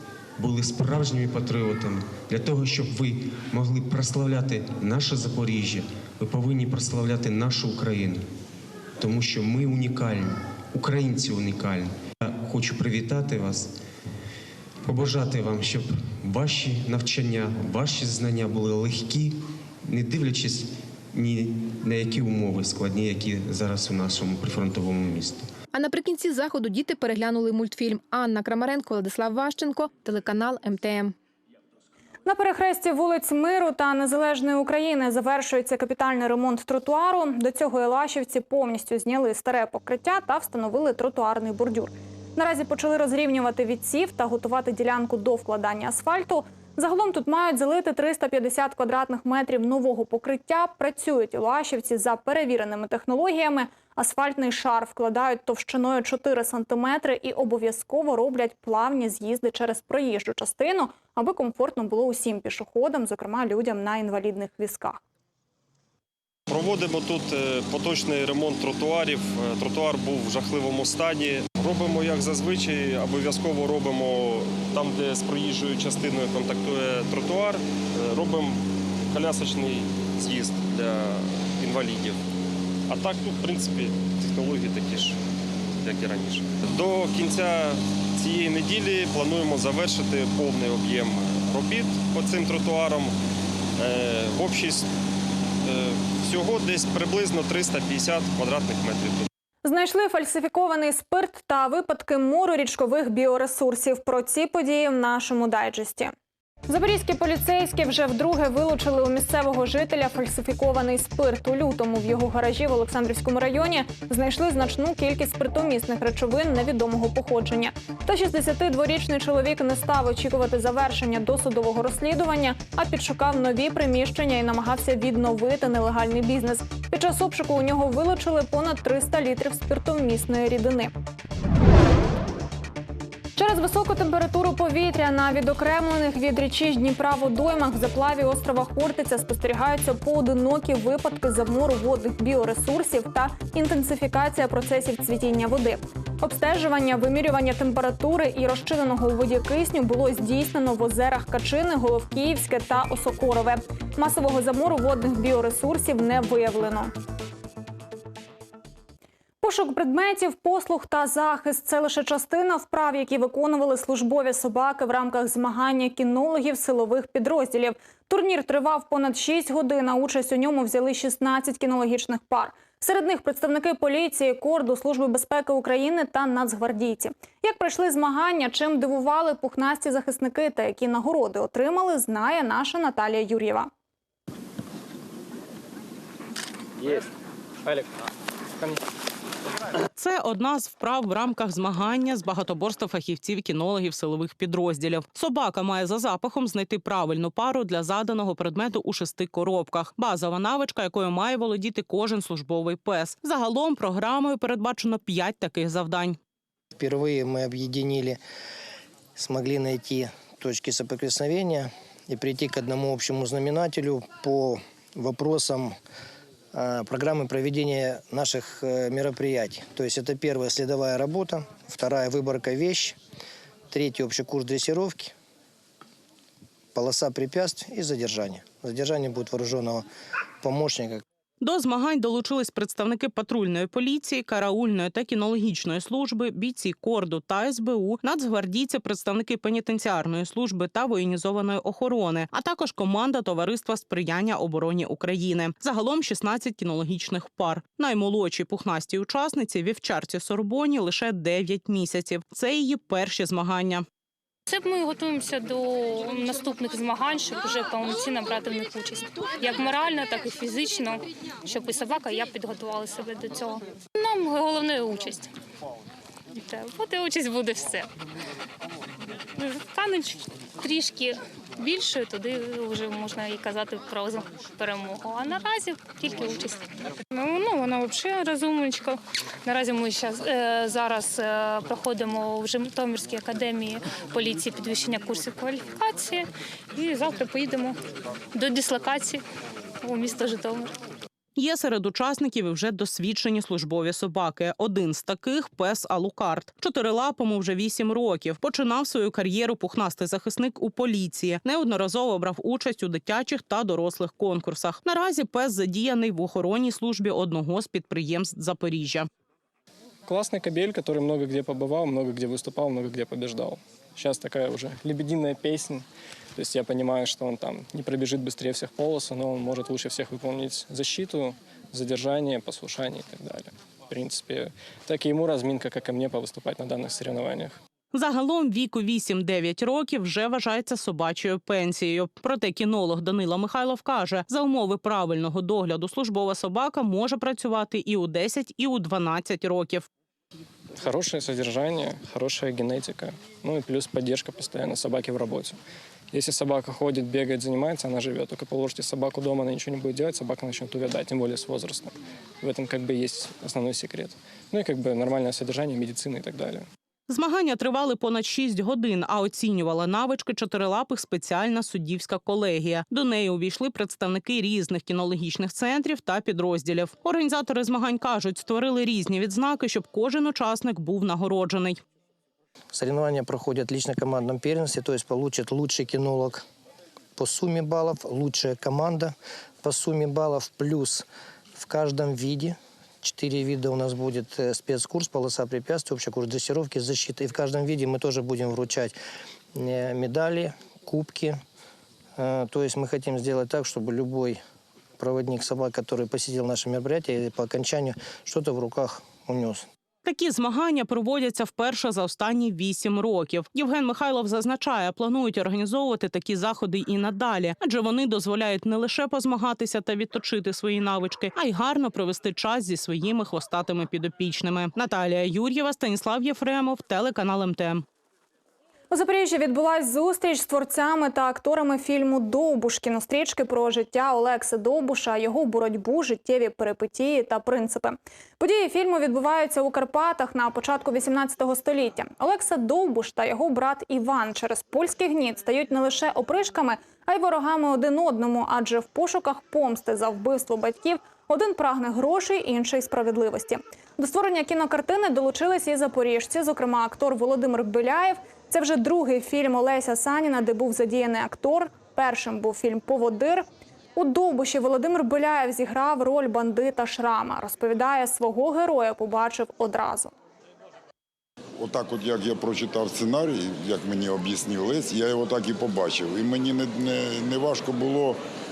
були справжніми патріотами, для того, щоб ви могли прославляти наше Запоріжжя, ви повинні прославляти нашу Україну, тому що ми унікальні, українці унікальні. Я хочу привітати вас побажати вам, щоб ваші навчання, ваші знання були легкі, не дивлячись ні на які умови складні, які зараз у нашому прифронтовому місті. А наприкінці заходу діти переглянули мультфільм Анна Крамаренко, Владислав Ващенко, телеканал МТМ. На перехресті вулиць Миру та Незалежної України завершується капітальний ремонт тротуару. До цього елашівці повністю зняли старе покриття та встановили тротуарний бордюр. Наразі почали розрівнювати відсів та готувати ділянку до вкладання асфальту. Загалом тут мають залити 350 квадратних метрів нового покриття. Працюють Ілашівці за перевіреними технологіями. Асфальтний шар вкладають товщиною 4 сантиметри і обов'язково роблять плавні з'їзди через проїжджу частину, аби комфортно було усім пішоходам, зокрема людям на інвалідних візках. Проводимо тут е, поточний ремонт тротуарів. Е, Тротуар був в жахливому стані. Робимо як зазвичай, обов'язково робимо там, де з проїжджою частиною контактує тротуар, е, робимо колясочний з'їзд для інвалідів. А так, ну, в принципі, технології такі ж, як і раніше. До кінця цієї неділі плануємо завершити повний об'єм робіт по цим тротуарам. Е, В общість Е, Всього десь приблизно 350 квадратних метрів. Знайшли фальсифікований спирт та випадки мору річкових біоресурсів. Про ці події в нашому дайджесті. Запорізькі поліцейські вже вдруге вилучили у місцевого жителя фальсифікований спирт. У лютому в його гаражі в Олександрівському районі знайшли значну кількість спиртомісних речовин невідомого походження. Та 62-річний чоловік не став очікувати завершення досудового розслідування, а підшукав нові приміщення і намагався відновити нелегальний бізнес. Під час обшуку у нього вилучили понад 300 літрів спиртомісної рідини. Через високу температуру повітря на відокремлених від річі Дніпра водоймах в заплаві острова Хортиця спостерігаються поодинокі випадки замору водних біоресурсів та інтенсифікація процесів цвітіння води. Обстежування, вимірювання температури і розчиненого у воді кисню було здійснено в озерах Качини, Головкіївське та Осокорове. Масового замору водних біоресурсів не виявлено. Пошук предметів, послуг та захист це лише частина вправ, які виконували службові собаки в рамках змагання кінологів силових підрозділів. Турнір тривав понад 6 годин. а Участь у ньому взяли 16 кінологічних пар. Серед них представники поліції, корду, служби безпеки України та нацгвардійці. Як пройшли змагання, чим дивували пухнасті захисники та які нагороди отримали, знає наша Наталія Юр'єва. Ко мне. Це одна з вправ в рамках змагання з багатоборства фахівців, кінологів силових підрозділів. Собака має за запахом знайти правильну пару для заданого предмету у шести коробках. Базова навичка, якою має володіти кожен службовий пес. Загалом програмою передбачено п'ять таких завдань. Впервые ми об'єднали, змогли знайти точки соприкосновения і прийти к одному общему знаменателю по вопросам программы проведения наших э, мероприятий. То есть это первая следовая работа, вторая выборка вещь, третий общий курс дрессировки, полоса препятствий и задержание. Задержание будет вооруженного помощника, До змагань долучились представники патрульної поліції, караульної та кінологічної служби, бійці корду та СБУ, нацгвардійці, представники пенітенціарної служби та воєнізованої охорони, а також команда товариства сприяння обороні України. Загалом 16 кінологічних пар. Наймолодшій пухнастій учасниці вівчарці Сорбоні лише 9 місяців. Це її перші змагання. Це ми готуємося до наступних змагань, щоб вже повноцінно брати в них участь. Як морально, так і фізично, щоб і собака, і я підготували себе до цього. Нам головне участь. І участь буде все. Стануть трішки більшою, туди вже можна і казати про перемогу. А наразі тільки участь. Ну, ну вона взагалі розумничка. Наразі ми е, зараз е, проходимо в Житомирській академії поліції підвищення курсів кваліфікації. І завтра поїдемо до дислокації у місто Житомир. Є серед учасників і вже досвідчені службові собаки. Один з таких пес Алукарт. Чотирилапому вже вісім років. Починав свою кар'єру пухнастий захисник у поліції. Неодноразово брав участь у дитячих та дорослих конкурсах. Наразі пес задіяний в охоронній службі одного з підприємств Запоріжжя. Класний кобель, который много де побував, много де виступав, много где побеждал. Сейчас такая уже лебединая песня. То есть я понимаю, что он там не пробежит быстрее всех полосу, но он может лучше всех выполнить защиту, задержание, послушание и так далее. В принципе, так и ему разминка, как и мне, повыступать на данных соревнованиях. Загалом віку 8-9 років вже вважається собачою пенсією. Проте кінолог Данила Михайлов каже, за умови правильного догляду службова собака може працювати і у 10, і у 12 років. Хороше содержання, хороша генетика, ну і плюс підтримка постійно собаки в роботі. Если собака ходит, бегает, занимается, она живет. Только положите собаку дома, она ничего не будет делать, собака начнет увядать, тем более с возрастом. В этом как бы есть основной секрет. Ну и как бы нормальное содержание медицины и так далее. Змагання тривали понад 6 годин, а оцінювала навички чотирилапих спеціальна суддівська колегія. До неї увійшли представники різних кінологічних центрів та підрозділів. Організатори змагань кажуть, створили різні відзнаки, щоб кожен учасник був нагороджений. Соревнования проходят лично в командном первенстве, то есть получит лучший кинолог по сумме баллов, лучшая команда по сумме баллов, плюс в каждом виде, четыре вида у нас будет э, спецкурс, полоса препятствий, общий курс дрессировки, защиты. И в каждом виде мы тоже будем вручать э, медали, кубки. Э, То есть мы хотим сделать так, чтобы любой проводник собак, который посетил наше мероприятие, по окончанию что-то в руках унес. Такі змагання проводяться вперше за останні вісім років. Євген Михайлов зазначає, планують організовувати такі заходи і надалі, адже вони дозволяють не лише позмагатися та відточити свої навички, а й гарно провести час зі своїми хвостатими підопічними. Наталія Юр'єва, Станіслав Єфремов, телеканал МТМ. У Запоріжжі відбулась зустріч з творцями та акторами фільму Довбуш кінострічки про життя Олекси Довбуша, його боротьбу, життєві перипетії та принципи. Події фільму відбуваються у Карпатах на початку 18 століття. Олекса Довбуш та його брат Іван через польський гніт стають не лише опришками, а й ворогами один одному, адже в пошуках помсти за вбивство батьків один прагне грошей, інший справедливості. До створення кінокартини долучились і запоріжці, зокрема актор Володимир Беляєв. Це вже другий фільм Олеся Саніна, де був задіяний актор. Першим був фільм Поводир. У Довбуші Володимир Беляєв зіграв роль бандита Шрама. Розповідає, свого героя побачив одразу. Отак, от як я прочитав сценарій, як мені об'яснив Лесь, я його так і побачив. І мені не, не, не важко було,